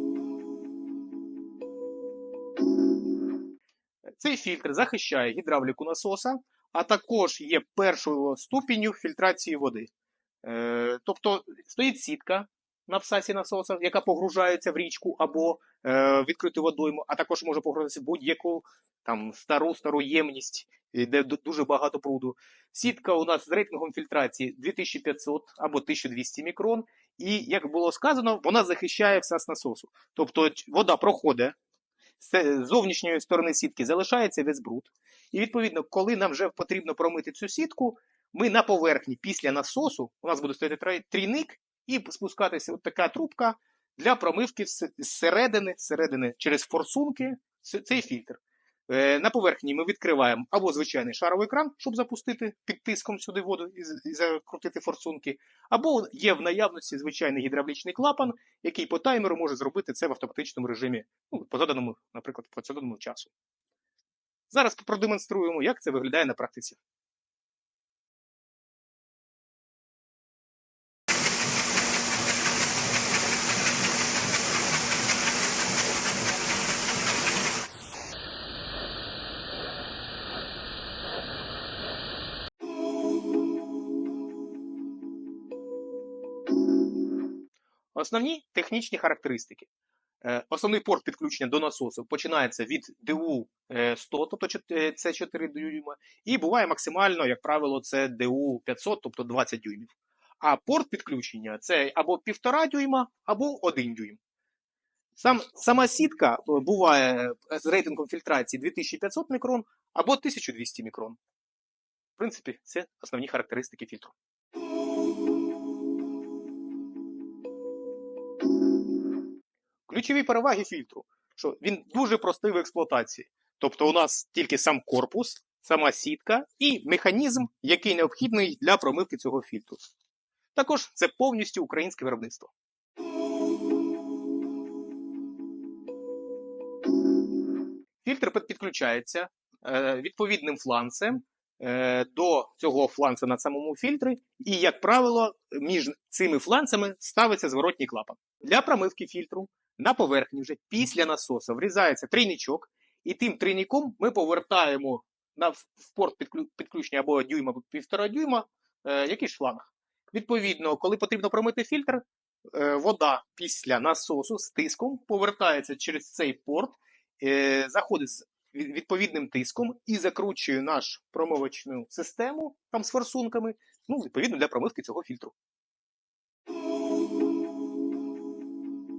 Цей фільтр захищає гідравліку насоса, а також є першою ступенью фільтрації води. Е, тобто стоїть сітка на всасі насоса, яка погружається в річку або е, відкриту водойму, а також може погрузитися будь-яку там стару стару ємність, де дуже багато пруду. Сітка у нас з рейтингом фільтрації 2500 або 1200 мікрон. І, як було сказано, вона захищає всас насосу. Тобто вода проходить з зовнішньої сторони сітки, залишається весь бруд. І відповідно, коли нам вже потрібно промити цю сітку, ми на поверхні після насосу у нас буде стояти трійник і спускатися от така трубка для промивки зсередини, зсередини через форсунки цей фільтр. Е, На поверхні ми відкриваємо або звичайний шаровий кран, щоб запустити під тиском сюди воду і закрутити форсунки, або є в наявності звичайний гідравлічний клапан, який по таймеру може зробити це в автоматичному режимі, ну, по заданому, наприклад, по заданому часу. Зараз продемонструємо, як це виглядає на практиці. Основні технічні характеристики. Е, Основний порт підключення до насосу починається від ДУ е, 100, тобто чот- е, це 4 дюйма, і буває максимально, як правило, це ду 500, тобто 20 дюймів. А порт підключення це або 1,5 дюйма, або 1 дюйм. Сам, сама сітка е, буває е, з рейтингом фільтрації 2500 мікрон або 1200 мікрон. В принципі, це основні характеристики фільтру. Ключові переваги фільтру, що він дуже простий в експлуатації. Тобто у нас тільки сам корпус, сама сітка і механізм, який необхідний для промивки цього фільтру. Також це повністю українське виробництво. Фільтр підключається е, відповідним фланцем е, до цього фланця на самому фільтрі, і, як правило, між цими фланцями ставиться зворотній клапан. Для промивки фільтру на поверхні вже після насоса врізається трійничок, і тим трійником ми повертаємо на в- порт підключення або дюйма, або півтора дюйма, е, якийсь шланг. Відповідно, коли потрібно промити фільтр, е, вода після насосу з тиском повертається через цей порт, е, заходить з відповідним тиском і закручує наш промивочну систему там з форсунками, ну, відповідно для промивки цього фільтру.